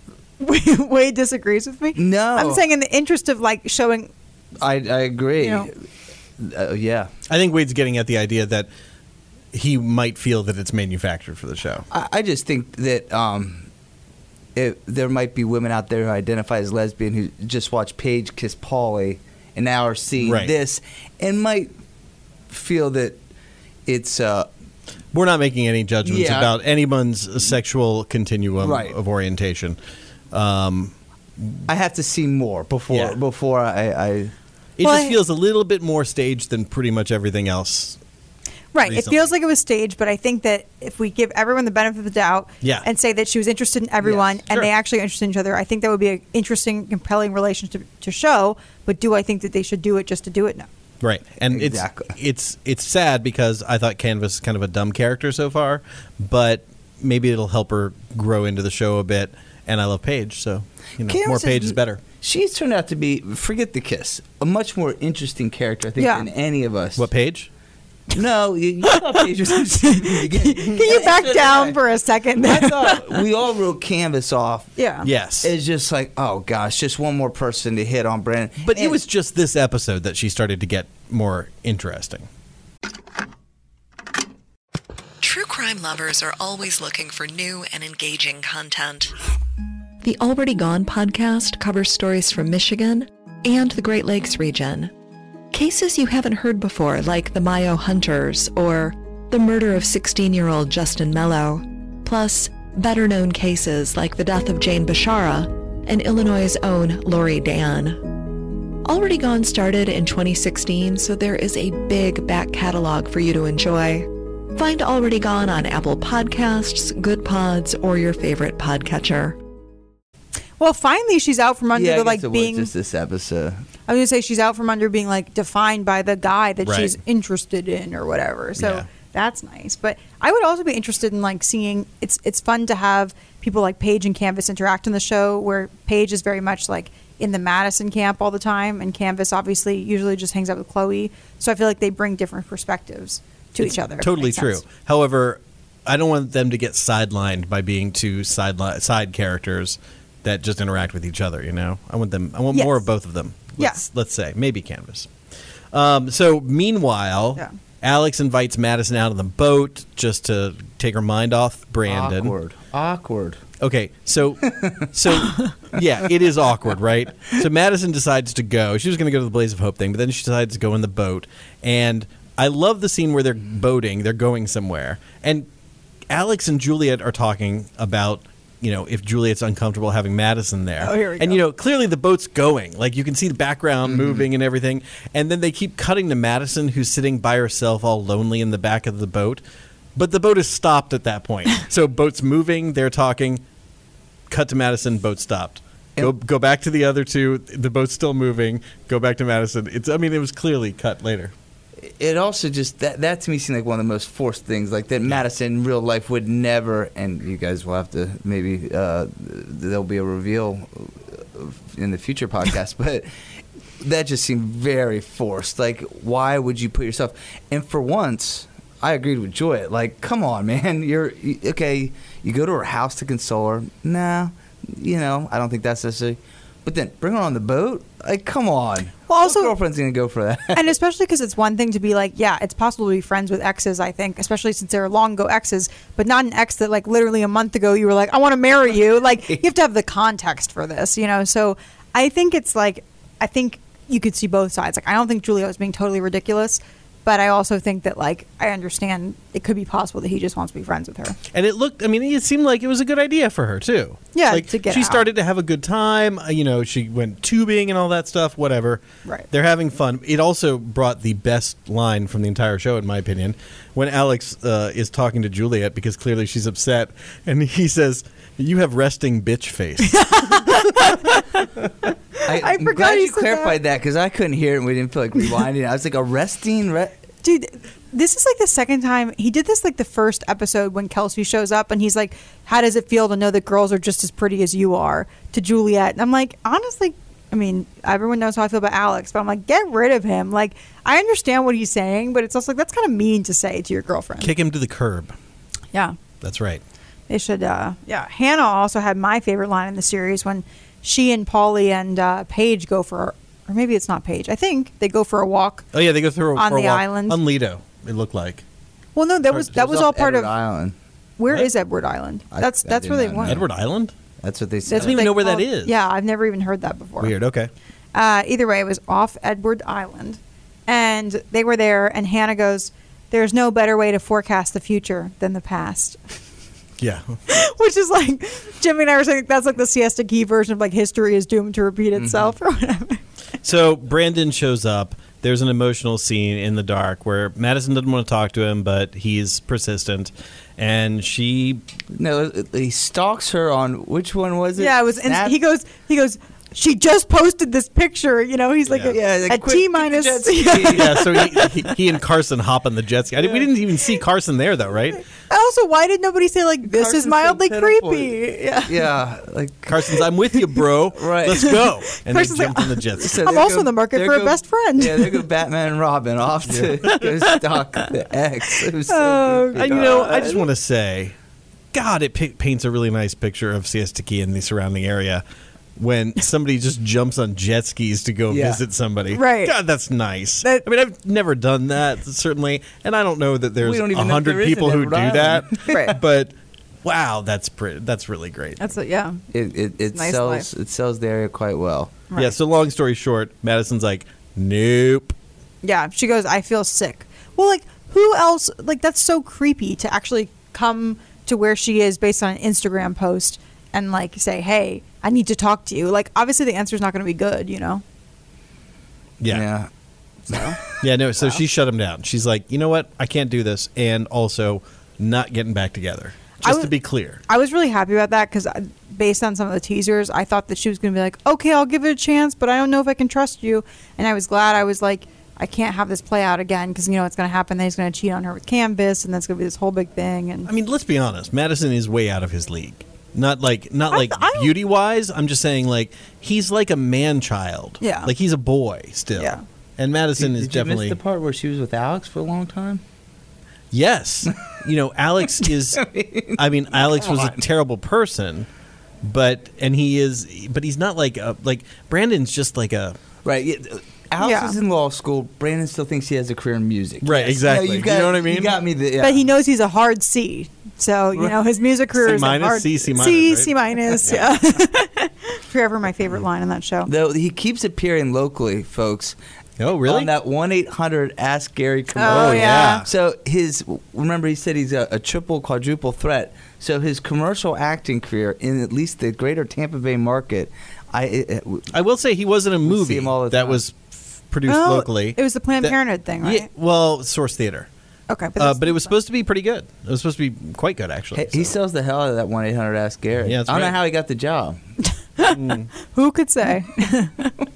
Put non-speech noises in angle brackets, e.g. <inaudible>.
Wade disagrees with me. No. I'm saying in the interest of like showing. I, I agree. You know. Uh, yeah. I think Wade's getting at the idea that he might feel that it's manufactured for the show. I, I just think that um, it, there might be women out there who identify as lesbian who just watch Paige kiss Paulie and now are seeing Right. this and might feel that it's uh, We're not making any judgments Yeah. about anyone's sexual continuum Right. of orientation. Um, I have to see more before Yeah. before I, I it Well, just I- feels a little bit more staged than pretty much everything else. Right. Recently. It feels like it was staged, but I think that if we give everyone the benefit of the doubt Yeah. and say that she was interested in everyone Yes. and Sure. they actually are interested in each other, I think that would be an interesting, compelling relationship to show. But do I think that they should do it just to do it? No. Right, and Exactly. it's it's it's sad because I thought Canvas is kind of a dumb character so far, but maybe it'll help her grow into the show a bit. And I love Paige, so you know, more Candace Paige is better. She's turned out to be forget the kiss, a much more interesting character I think Yeah. than any of us. What Paige? No, you, you thought Paige <laughs> was interesting in the beginning. Can you back <laughs> down for a second? I thought we all wrote Canvas off yeah. Yes, It's just like, oh gosh, just one more person to hit on Brandon. but it And- was just this episode that she started to get more interesting. True crime lovers are always looking for new and engaging content. The Already Gone podcast covers stories from Michigan and the Great Lakes region. Cases you haven't heard before, like the Mayo Hunters or the murder of 16 year old Justin Mello, plus better known cases like the death of Jane Bashara and Illinois' own Lori Dan. Already Gone started in 2016, so there is a big back catalog for you to enjoy. Find Already Gone on Apple Podcasts, Good Pods, or your favorite podcatcher. Well, finally, she's out from under yeah, I the guess like it was being. just this episode. I was gonna say she's out from under being like defined by the guy that Right. she's interested in or whatever. So Yeah. that's nice. But I would also be interested in like seeing. It's it's fun to have people like Paige and Canvas interact in the show, where Paige is very much like in the Madison camp all the time, and Canvas obviously usually just hangs out with Chloe. So I feel like they bring different perspectives to each other. if that Totally makes true. sense. However, I don't want them to get sidelined by being two sideline side characters that just interact with each other. You know, I want them. I want Yes. more of both of them. Yeah. Let's, let's say maybe Canvas. Um, so meanwhile, Yeah. Alex invites Madison out on the boat just to take her mind off Brandon. Awkward. Awkward. Okay, so so yeah, it is awkward, right? So Madison decides to go. She was going to go to the Blaze of Hope thing, but then she decides to go in the boat. And I love the scene where they're boating, they're going somewhere. And Alex and Juliet are talking about, you know, if Juliet's uncomfortable having Madison there. Oh, here we and go. you know, clearly the boat's going. Like you can see the background moving and everything. And then they keep cutting to Madison who's sitting by herself all lonely in the back of the boat. But the boat is stopped at that <laughs> point. So boat's moving, they're talking cut to Madison, boat stopped. Go Yep. go back to the other two. The boat's still moving. Go back to Madison. It's I mean it was clearly cut later. It also just that that to me seemed like one of the most forced things, like that Madison in real life would never. And you guys will have to maybe uh, there'll be a reveal uh, in the <laughs> future podcast, but that just seemed very forced. Like, why would you put yourself? And for once, I agreed with Joy. Like, come on, man, <laughs> you're you- okay. You go to her house to console her. Nah, you know, I don't think that's necessary. But then bring her on the boat. Like, come on. Well, also- what girlfriend's gonna go for that. <laughs> and especially because it's one thing to be like, yeah, it's possible to be friends with exes. I think, especially since they're long ago exes, but not an ex that like literally a month ago you were like, I want to marry you. Like you have to have the context for this, you know. So I think it's like, I think you could see both sides. Like I don't think Julio is being totally ridiculous, but I also think that like I understand it could be possible that he just wants to be friends with her. And it looked I mean it seemed like it was a good idea for her too. Yeah, like, to get She out. started to have a good time. Uh, You know, she went tubing and all that stuff. Whatever. Right. They're having fun. It also brought the best line from the entire show, in my opinion, when Alex uh, is talking to Juliet because clearly she's upset, and he says, "You have resting bitch face." <laughs> I, I am forgot glad he you said clarified that because I couldn't hear it and we didn't feel like rewinding. it. I was like arresting. Re- Dude, this is like the second time he did this. Like the first episode when Kelsey shows up and he's like, "How does it feel to know that girls are just as pretty as you are?" To Juliet, and I'm like, honestly, I mean, everyone knows how I feel about Alex, but I'm like, get rid of him. Like, I understand what he's saying, but it's also like that's kind of mean to say to your girlfriend. Kick him to the curb. yeah, That's right. they should. Uh, yeah, Hannah also had my favorite line in the series when she and Polly and uh, Paige go for, or maybe it's not Paige. I think they go for a walk. Oh yeah, they go through a, On for a the walk. island. on Lido. It looked like Well, no, that was Sorry, that was all off part Edward of. Island. Where is What? Edward Island? I- That's I that's did where they not went. know. Edward Island. That's what they said. That's I don't what even know where they that called- is. Yeah, I've never even heard that before. Weird. Okay. Uh, either way, it was off Edward Island, and they were there. And Hannah goes, "There's no better way to forecast the future than the past," <laughs> Yeah. which is like Jimmy and I were saying that's like the siesta key version of like history is doomed to repeat Mm-hmm. itself or <laughs> whatever. <laughs> So Brandon shows up. There's an emotional scene in the dark where Madison doesn't want to talk to him, but he's persistent, and she no, he stalks her on which one was it? Yeah, it was. Snap? And he goes, he goes. She just posted this picture. You know, he's like Yeah. a, Yeah, like, a quick, T get the minus. <laughs> jet ski. yeah. So he, <laughs> he, he and Carson hop on the jet ski. I didn't- We didn't even see Carson there though, right? Also, why did nobody say like this Carson's is so mildly pitiful. creepy? Yeah. yeah, like Carson's, I'm with you, <laughs> bro. Right. Let's go. And Carson's they like, jumped on the jet <laughs> ski. so I'm there also in the market there for a best friend. <laughs> Yeah, there go Batman and Robin off to <laughs> go stalk the <laughs> ex. It was so Oh, goofy. I, you know, Uh, I just want to say, God, it pi paints a really nice picture of Siesta Key and the surrounding area <laughs> when somebody just jumps on jet skis to go Yeah. visit somebody. Right. God, that's nice. That- I mean, I've never done that, certainly, and I don't know that there's We don't a even know if hundred there is people in who do <laughs> Rhode Island. that. Right. But wow, that's pretty, that's really great. That's it. Yeah. It it, it Nice sells life. it sells the area quite well. Right. Yeah. So long story short, Madison's like, nope. Yeah. She goes, I feel sick. Well, like, who else? Like, that's so creepy to actually come to where she is based on an Instagram post and, like, say, hey, I need to talk to you. Like, obviously, the answer's not going to be good, you know? Yeah. Yeah. no. So she shut him down. She's like, you know what? I can't do this, and also not getting back together. I Just to would- be clear. I was really happy about that because based on some of the teasers, I thought that she was going to be like, okay, I'll give it a chance, but I don't know if I can trust you. And I was glad I was like, I can't have this play out again because, you know, it's going to happen. Then he's going to cheat on her with Canvas, and that's going to be this whole big thing. And I mean, let's be honest. Madison is way out of his league. Not like not I like th- I don't- beauty wise. I'm just saying like he's like a man child. Yeah. Like he's a boy still. Yeah. And Madison did, is did definitely you miss the part where she was with Alex for a long time? yes. you know, <laughs> Alex is. I mean, Alex was a terrible person, but and he is, but he's not like a like Brandon's just like a Right. yeah, uh, Alex Yeah. is in law school. Brandon still thinks he has a career in music. Right, exactly. No, You you've got, know what I mean? You got me. The, yeah. But he knows he's a hard C. So, you know, his music career C is a minus? hard C, C minus, C, right? C minus. Yeah. <laughs> Forever my favorite line on that show. Though he keeps appearing locally, folks. oh really On that one eight hundred Ask Gary Oh, commercial. yeah. So his remember he said he's a, a triple quadruple threat. So his commercial acting career in at least the greater Tampa Bay market, I it, it- I will say he was in a movie him all the that time. was f- produced Oh, locally. it was the Planned That- Parenthood thing, right? Yeah, well, Source Theater. Okay. Uh, but it was supposed to be pretty good. It was supposed to be quite good, actually. he so. sells the hell out of that one eight hundred Ask Gary. Yeah, that's I don't right. know how he got the job. Who <laughs> could say?